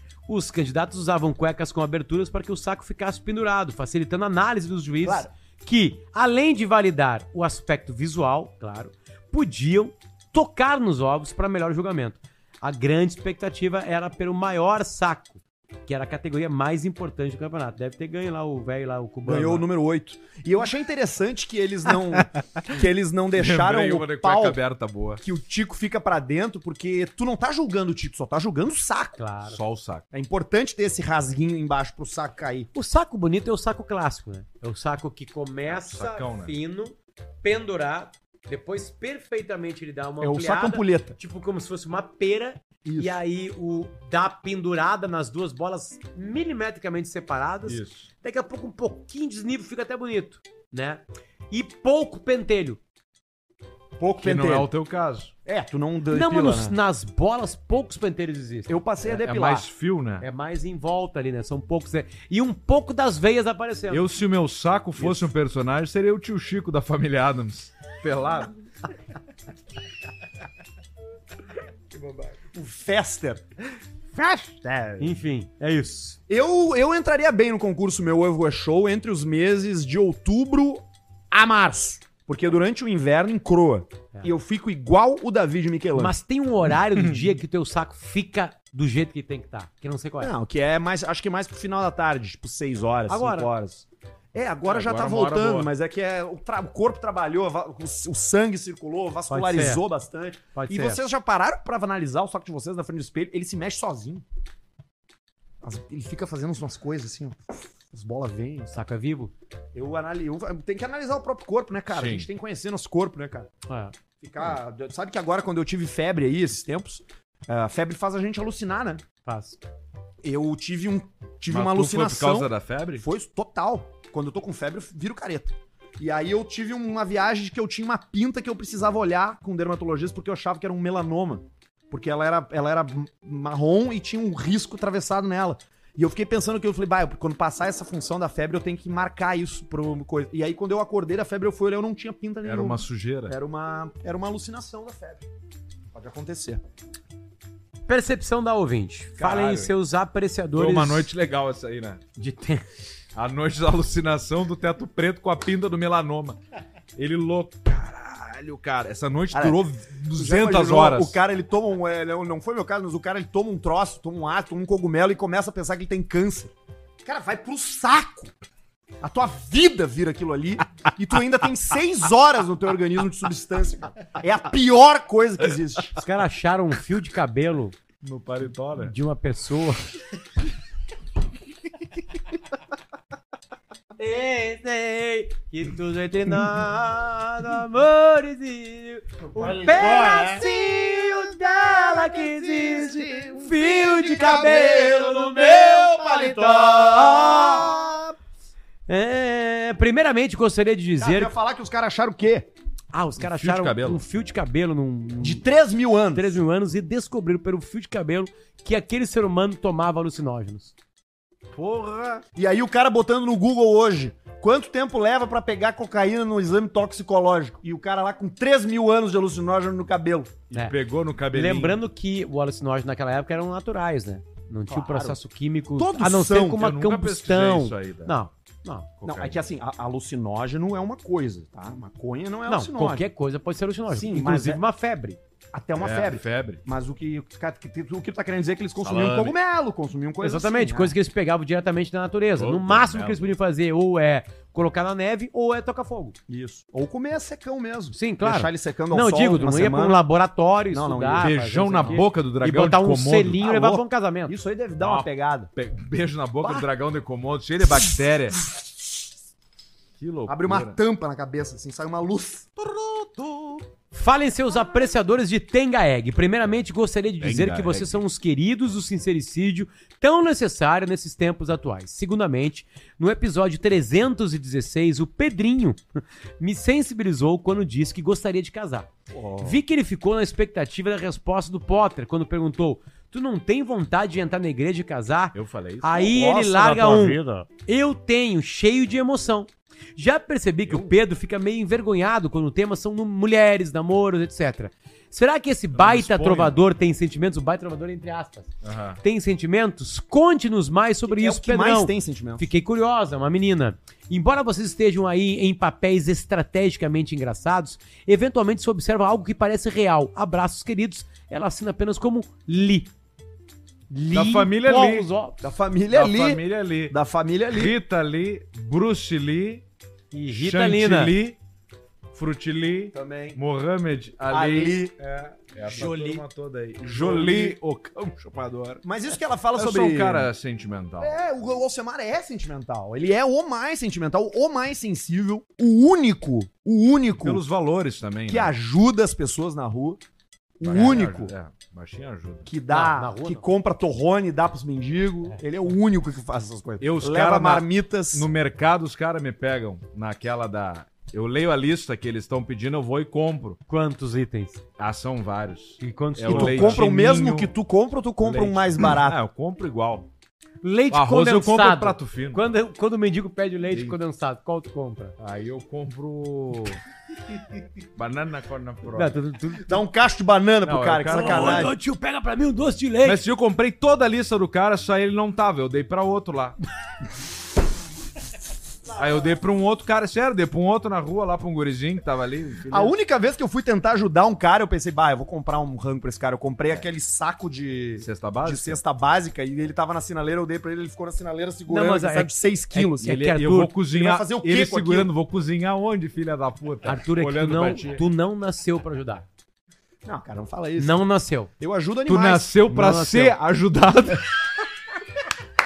Os candidatos usavam cuecas com aberturas para que o saco ficasse pendurado, facilitando a análise dos juízes Claro. que, além de validar o aspecto visual, claro, podiam tocar nos ovos para melhor julgamento. A grande expectativa era pelo maior saco, que era a categoria mais importante do campeonato. Deve ter ganho lá o velho lá, o cubano. Ganhou o lá. número 8. E eu achei interessante que eles não que eles não deixaram Lembrei uma de o cueca pau aberta boa. que o Tico fica pra dentro, porque tu não tá julgando o Tico, só tá julgando o saco. Claro. Só o saco. É importante ter esse rasguinho embaixo pro saco cair. O saco bonito é o saco clássico, né? É o saco que começa Sacão, né? fino, pendurado, depois perfeitamente ele dá uma é o ampliada, saco ampulheta. tipo como se fosse uma pera. Isso. E aí o dá a pendurada nas duas bolas milimetricamente separadas. Isso. Daqui a pouco um pouquinho de desnível fica até bonito, né? E pouco pentelho. Pouco Que não é o teu caso. É, tu não Não, depila, mas nos- né? nas bolas poucos pentelhos existem. Eu passei a É depilar. mais fio, né? É mais em volta ali, né? São poucos. né? E um pouco das veias aparecendo. Eu, se o meu saco fosse um personagem, seria o tio Chico da família Adams. Pelado. O Fester. Festa! Enfim, é isso. Eu, eu entraria bem no concurso Meu Ovo é Show entre os meses de outubro a março. Porque durante o inverno encroa. É. E eu fico igual o Davi de Michelangelo. Mas tem um horário do dia que o teu saco fica do jeito que tem que estar. que eu não sei qual é. Não, que é mais. Acho que é mais pro final da tarde, tipo 6 horas, Agora. 5 horas. É, agora É, já agora tá uma hora voltando, boa. mas é que é, o, tra- o corpo trabalhou, va- o, s- o sangue circulou, vascularizou bastante. Pode e ser. vocês já pararam pra analisar o saco de vocês na frente do espelho? Ele se mexe sozinho. As- Ele fica fazendo umas coisas assim, ó. As bolas vêm. Saco é vivo? Eu, anali... eu tem que analisar o próprio corpo, né, cara? A Sim. gente tem que conhecer nosso corpo, né, cara? É. Ficar. Sabe que agora, quando eu tive febre aí, esses tempos, ah, a febre faz a gente alucinar, né? Faz. Eu tive um. Tive Mas uma tu Foi por alucinação. causa da febre? Foi total. Quando eu tô com febre, eu viro careta. E aí eu tive uma viagem de que eu tinha uma pinta que eu precisava olhar com um dermatologista porque eu achava que era um melanoma. Porque ela era, ela era marrom e tinha um risco atravessado nela. E eu fiquei pensando que eu falei, bah, quando passar essa função da febre, eu tenho que marcar isso pro coisa. E aí quando eu acordei da febre, eu fui olhar, eu não tinha pinta nenhuma. Era uma sujeira. era uma, era uma alucinação da febre. Pode acontecer. Percepção da ouvinte. Falem Caralho, seus Foi apreciadores uma noite legal essa aí, né? de tempo. A noite da alucinação do teto preto com a pinta do melanoma. Ele louco. Caralho, cara. Essa noite Cara, durou Já 200 imaginou? horas. O cara, ele toma um. é, não- não foi meu caso, mas o cara, ele toma um troço, toma um ácido, toma um cogumelo e começa a pensar que ele tem câncer. Cara, vai pro saco. A tua vida vira aquilo ali e tu ainda tem seis horas no teu organismo de substância, cara. É a pior coisa que existe. Os caras acharam um fio de cabelo No paletó, né? de uma pessoa. Ei, sei que tudo entre nós, amores um pedacinho dela que existe, um fio de cabelo no meu paletó. É, primeiramente, gostaria de Cara, eu dizer. ia falar que os caras acharam o quê? ah, os caras fio de acharam cabelo. um fio de cabelo num. num- De 3 mil anos. 3 mil anos e descobriram pelo fio de cabelo que aquele ser humano tomava alucinógenos. Porra. E aí o cara botando no Google hoje. Quanto tempo leva pra pegar cocaína no exame toxicológico? E o cara lá com 3 mil anos de alucinógeno no cabelo. É. Pegou no cabelinho. Lembrando que o alucinógeno naquela época eram naturais, né? Não tinha o Claro. processo químico, Todos a não ser são, com uma Eu nunca pesquisei combustão. isso aí, né? Não, não. Não, Cocaína. é que assim, a- alucinógeno é uma coisa, tá? Maconha não é não, alucinógeno. qualquer coisa pode ser alucinógeno. Sim, mas inclusive é- uma febre. Até uma É, febre. Febre. Mas o que, o que o que tu tá querendo dizer é que eles consumiam Salame. cogumelo, consumiam coisa Exatamente, assim, né? coisa que eles pegavam diretamente da natureza. Todo no máximo merda. que eles podiam fazer ou é colocar na neve ou é tocar fogo. né? Isso. Ou comer secão mesmo. Sim, claro. Deixar ele secando ao Não, sol digo, uma não ia pra um semana. laboratório Não, não ia. estudar. fazer Beijão isso na Ah, aqui. boca do E dragão botar de um Komodo. selinho e Tá levar pra louco. um casamento. Isso aí deve dar Ah. uma pegada. Pe- Beijo na boca do dragão de Komodo, cheio de bactéria. que loucura. Abre uma tampa na cabeça, assim, sai uma luz. Falem seus apreciadores de Tenga Egg. Primeiramente, gostaria de Tenga dizer que vocês Egg. são os queridos do sincericídio tão necessário nesses tempos atuais. Segundamente, no episódio 316, o Pedrinho me sensibilizou quando disse que gostaria de casar. É Vi que ele ficou na expectativa da resposta do Potter quando perguntou: Tu não tem vontade de entrar na igreja e casar? Eu falei isso. Aí ele larga um. Eu tenho, cheio de emoção. Já percebi que o Pedro fica meio envergonhado quando o tema são no- mulheres, namoros, etc. Será que esse baita exponho. trovador tem sentimentos? O baita trovador, entre aspas. Aham. Tem sentimentos? Conte-nos mais sobre isso, é o que Pedrão. mais tem sentimento. Fiquei curiosa, uma menina. Embora vocês estejam aí em papéis estrategicamente engraçados, eventualmente se observa algo que parece real. Abraços queridos. Ela assina apenas como Li. Li. Da família Li. Os ó- Da família da ali. família ali. Da família ali. Rita Lee, Bruce Lee, E Rita Lina. Chantilly, Frutili, Também. Mohamed Ali, Ali. É, essa Jolie. turma toda aí. Jolie, o cão chupador. Mas isso que ela fala Eu sobre. sou um cara sentimental. É, o Alcemar é sentimental. Ele é o mais sentimental, o mais sensível, o único, o único Pelos valores também. né? que ajuda as pessoas na rua, o Vai, único ajuda. É, baixinho ajuda. que dá, Não, na rua que não. compra torrone e dá pros mendigos. Ele é o único que faz essas coisas. Eu, os Leva cara na- marmitas. No mercado, os caras me pegam naquela da. Eu leio a lista que eles estão pedindo, eu vou e compro. Quantos itens? Ah, são vários. E quantos É E o tu leitinho. compra o mesmo que tu compra ou tu compra um Leite. mais barato? Ah, eu compro igual. Leite O arroz eu compro condensado. o prato fino. Quando, quando o mendigo pede leite Sim. condensado, qual tu compra? Aí eu compro. Banana corna pro. Não, tu, tu, tu- Dá um cacho de banana Não, pro cara, eu que quero- sacanagem. Ô, tio, pega pra mim um doce de leite. Mas se eu comprei toda a lista do cara, só ele não tava. Eu dei pra outro lá. Aí eu dei pra um outro cara, sério, dei pra um outro na rua lá, pra um gurizinho que tava ali. A única vez que eu fui tentar ajudar um cara, eu pensei, bah, eu vou comprar um rango pra esse cara. Eu É. comprei aquele saco de. Cesta de base? cesta básica e ele tava na sinaleira, eu dei pra ele, ele ficou na sinaleira segurando Não, não, mas é- de 6 quilos. assim, é Ele, que eu Arthur, vou cozinhar. ele vai fazer o quê ele com segurando, vou cozinhar onde, filha da puta? Arthur, é que tu Olhando pra não, ti. tu não nasceu pra ajudar. Não, cara, não fala isso. Não nasceu. Eu ajudo Tu animais. nasceu pra Não nasceu. ser ajudado.